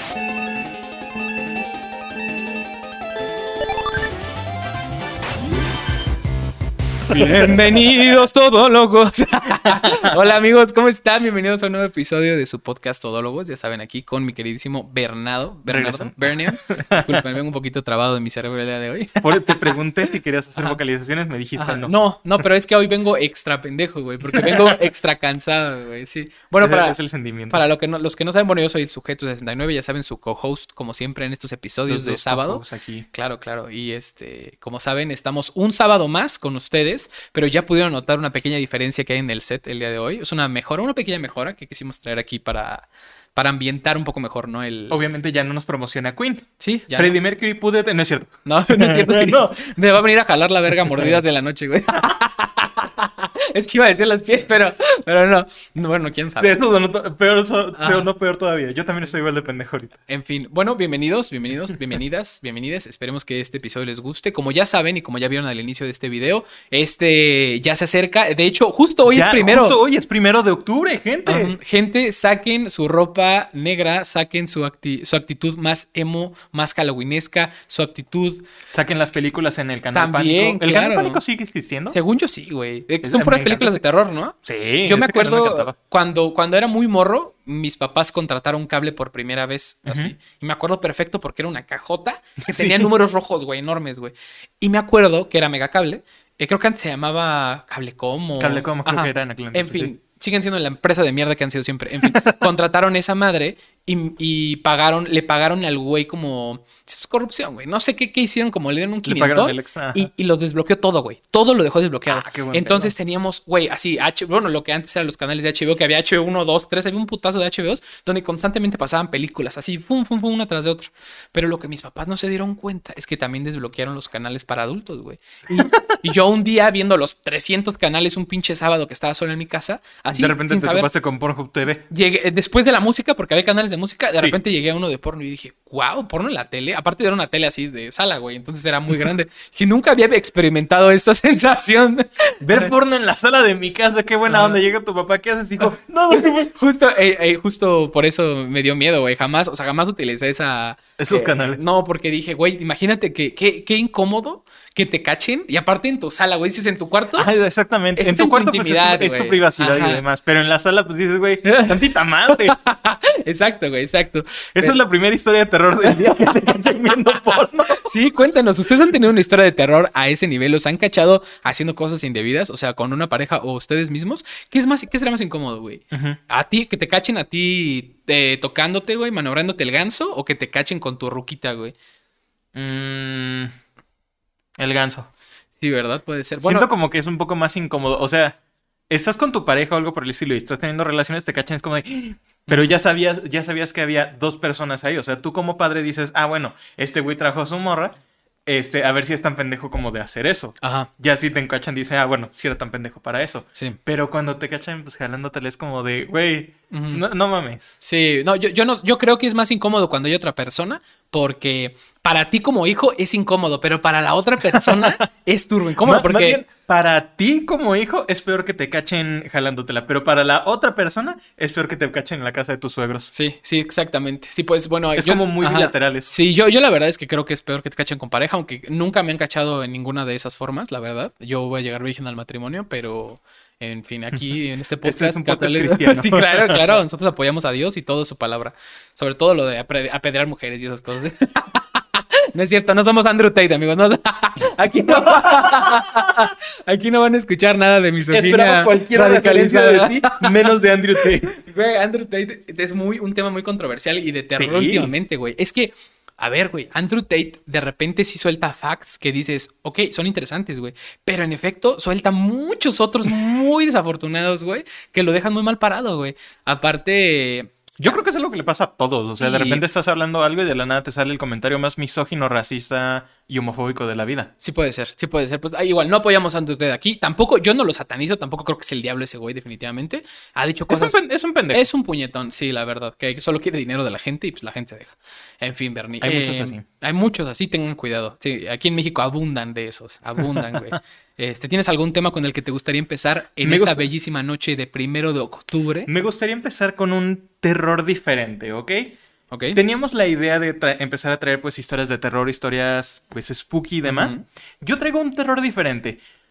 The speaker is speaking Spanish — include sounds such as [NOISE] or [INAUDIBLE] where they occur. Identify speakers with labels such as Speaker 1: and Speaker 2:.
Speaker 1: Bienvenidos todólogos. [LAUGHS] Hola amigos, ¿cómo están? Bienvenidos a un nuevo episodio de su podcast Todólogos. Ya saben, aquí con mi queridísimo Bernardo. Bernardo. Bernier. [LAUGHS] Disculpen, vengo un poquito trabado de mi cerebro el día de hoy.
Speaker 2: Por, te pregunté si querías hacer vocalizaciones, me dijiste no.
Speaker 1: No, no, pero es que hoy vengo extra pendejo, güey, porque vengo [LAUGHS] extra cansado, güey, sí. Bueno,
Speaker 2: Es-
Speaker 1: para,
Speaker 2: es el sentimiento.
Speaker 1: para lo que no- los que no saben, bueno, yo soy Sujeto 69, ya saben, su co-host, como siempre, en estos episodios
Speaker 2: Los
Speaker 1: de sábado.
Speaker 2: aquí.
Speaker 1: Claro, claro. Y este, como saben, estamos un sábado más con ustedes, pero ya pudieron notar una pequeña diferencia que hay en el set el día de hoy. Es una mejora, una pequeña mejora que quisimos traer aquí para, para ambientar un poco mejor, ¿no? El...
Speaker 2: Obviamente ya no nos promociona Queen.
Speaker 1: Sí, ya.
Speaker 2: Freddie Mercury pude... No es cierto.
Speaker 1: No, no es cierto. [LAUGHS]
Speaker 2: No.
Speaker 1: Me va a venir a jalar la verga a mordidas de la noche, güey. [LAUGHS] [LAUGHS] es que iba a decir las pies, pero, pero no. No, Bueno, quién
Speaker 2: Sí,
Speaker 1: sabe.
Speaker 2: eso sonó peor, peor, no peor todavía. Yo también estoy igual de pendejo ahorita.
Speaker 1: En fin, bueno, bienvenidos, bienvenidos, bienvenidas, [LAUGHS] bienvenides. Esperemos que este episodio les guste. Como ya saben y como ya vieron al inicio de este video, este ya se acerca. De hecho, justo hoy
Speaker 2: Ya,
Speaker 1: es primero.
Speaker 2: justo hoy es primero de octubre, gente.
Speaker 1: Gente, saquen su ropa negra, saquen su, acti- su actitud más emo, más halloweenesca, su actitud.
Speaker 2: Saquen las películas en el canal
Speaker 1: También,
Speaker 2: Pánico. ¿El canal. Pánico sigue existiendo?
Speaker 1: Según yo sí, güey.
Speaker 2: Es-
Speaker 1: puras películas de terror, ¿no?
Speaker 2: Sí.
Speaker 1: Yo me acuerdo cuando, cuando era muy morro, mis papás contrataron cable por primera vez, así. Y me acuerdo perfecto porque era una cajota [LAUGHS] que
Speaker 2: Sí.
Speaker 1: tenía números rojos, güey, enormes, güey. Y me acuerdo que era megacable. Eh, creo que antes se llamaba Cablecom o...
Speaker 2: Cablecom, creo
Speaker 1: Ajá.
Speaker 2: que era en aquel
Speaker 1: En
Speaker 2: entonces,
Speaker 1: fin, siguen siendo la empresa de mierda que han sido siempre. En fin, [LAUGHS] contrataron esa madre y, y pagaron, le pagaron al güey como... Es corrupción, güey. No sé qué, qué hicieron, como le dieron un
Speaker 2: Le
Speaker 1: 500
Speaker 2: pagaron el extra, ajá.
Speaker 1: y, y lo desbloqueó todo, güey. Todo lo dejó desbloqueado.
Speaker 2: Ah,
Speaker 1: Entonces teníamos, güey, así, H, bueno, lo que antes eran los canales de HBO, que había HBO 1, 2, 3, había un putazo de HBOs donde constantemente pasaban películas, así, fum, fum, fum, una tras de otra. Pero lo que mis papás no se dieron cuenta es que también desbloquearon los canales para adultos, güey. Y, [LAUGHS] y yo un día viendo los 300 canales un pinche sábado que estaba solo en mi casa, así,
Speaker 2: de repente
Speaker 1: sin
Speaker 2: te
Speaker 1: saber,
Speaker 2: topaste con Pornhub TV.
Speaker 1: Llegué, eh, después de la música, porque había canales de música, de
Speaker 2: Sí.
Speaker 1: repente llegué a uno de porno y dije, wow, porno en la tele. Aparte era una tele así de sala, güey, entonces era muy grande. [LAUGHS] y nunca había experimentado esta [LAUGHS] sensación.
Speaker 2: Ver porno en la sala de mi casa, qué buena onda. Llega tu papá, ¿qué haces, hijo? [LAUGHS] No, güey.
Speaker 1: justo, eh, eh, justo por eso me dio miedo, güey. Jamás, o sea, jamás utilicé esa.
Speaker 2: Esos
Speaker 1: eh,
Speaker 2: canales.
Speaker 1: No, porque dije, güey, imagínate que qué qué incómodo que te cachen. Y aparte en tu sala, güey, dices en tu cuarto.
Speaker 2: Ah, exactamente. En
Speaker 1: es
Speaker 2: tu
Speaker 1: en tu
Speaker 2: pues, es tu- es privacidad
Speaker 1: Ajá.
Speaker 2: y demás. Pero en la sala, pues dices, güey, tantita madre. [LAUGHS]
Speaker 1: exacto, güey, exacto.
Speaker 2: Esa es la primera historia de terror del día que te cachen viendo porno. [LAUGHS]
Speaker 1: Sí, cuéntanos, ¿ustedes han tenido una historia de terror a ese nivel? ¿Los han cachado haciendo cosas indebidas? O sea, con una pareja o ustedes mismos. ¿Qué es más, qué será más incómodo, güey? ¿A ti, que te cachen a ti eh, tocándote, güey, manobrándote el ganso? ¿O que te cachen con tu ruquita, güey?
Speaker 2: Mm, el ganso.
Speaker 1: Sí, ¿verdad? Puede ser. Bueno,
Speaker 2: Siento como que es un poco más incómodo. O sea, estás con tu pareja o algo por el estilo y estás teniendo relaciones, te cachan, es como de. Pero ya sabías, ya sabías que había dos personas ahí. O sea, tú como padre dices, ah, bueno, este güey trajo a su morra. Este, a ver si es tan pendejo como de hacer eso.
Speaker 1: Ajá,
Speaker 2: Ya si te encachan, dice, ah, bueno, si era tan pendejo para eso.
Speaker 1: sí.
Speaker 2: Pero cuando te cachan, pues jalándotele es como de, güey, no, no mames.
Speaker 1: Sí, no, yo, yo no, yo creo que es más incómodo cuando hay otra persona, porque para ti como hijo es incómodo, pero para la otra persona [LAUGHS] es turbo incómodo, porque
Speaker 2: Más bien, para ti como hijo es peor que te cachen jalándotela, pero para la otra persona es peor que te cachen en la casa de tus suegros.
Speaker 1: Sí, sí, exactamente. Sí, pues bueno.
Speaker 2: Es como muy bilaterales.
Speaker 1: Sí, yo, yo la verdad es que creo que es peor que te cachen con pareja, aunque nunca me han cachado en ninguna de esas formas, la verdad. Yo voy a llegar virgen al matrimonio, pero en fin, aquí [LAUGHS] en este podcast.
Speaker 2: Este es un podcast
Speaker 1: católico-
Speaker 2: cristiano. [LAUGHS]
Speaker 1: sí, claro, claro. Nosotros apoyamos a Dios y todo su palabra. Sobre todo lo de apedrear mujeres y esas cosas. [LAUGHS] No es cierto, no somos Andrew Tate, amigos. no- aquí, no, aquí no van a escuchar nada de misoginia
Speaker 2: Esperaba cualquier referencia de ti, menos de Andrew Tate.
Speaker 1: Güey, Andrew Tate es muy, un tema muy controversial y de terror
Speaker 2: Sí.
Speaker 1: últimamente, güey. Es que, a ver, güey, Andrew Tate de repente sí suelta facts que dices, ok, son interesantes, güey. Pero en efecto, suelta muchos otros muy desafortunados, güey, que lo dejan muy mal parado, güey. Aparte,
Speaker 2: Yo creo que eso es lo que le pasa a todos. O sea, de repente estás hablando algo y de la nada te sale el comentario más misógino, racista, y homofóbico de la vida.
Speaker 1: Sí puede ser, sí puede ser. Pues ah, igual, no apoyamos a usted aquí. Tampoco, yo no lo satanizo, tampoco creo que es el diablo ese güey, definitivamente. Ha dicho
Speaker 2: Es un,
Speaker 1: cosas...
Speaker 2: es un pendejo.
Speaker 1: Es un puñetón, sí, la verdad, que solo quiere dinero de la gente y pues la gente se deja. En fin, Bernie.
Speaker 2: Hay muchos
Speaker 1: eh,
Speaker 2: así.
Speaker 1: Hay muchos así, tengan cuidado. Sí, aquí en México abundan de esos, abundan, güey. [LAUGHS] Este, ¿Tienes algún tema con el que te gustaría empezar en
Speaker 2: Me
Speaker 1: esta bellísima noche de primero de octubre?
Speaker 2: Me gustaría empezar con un terror diferente, ¿ok? Teníamos la idea de empezar a traer pues historias de terror, historias pues spooky y demás. Yo traigo un terror diferente.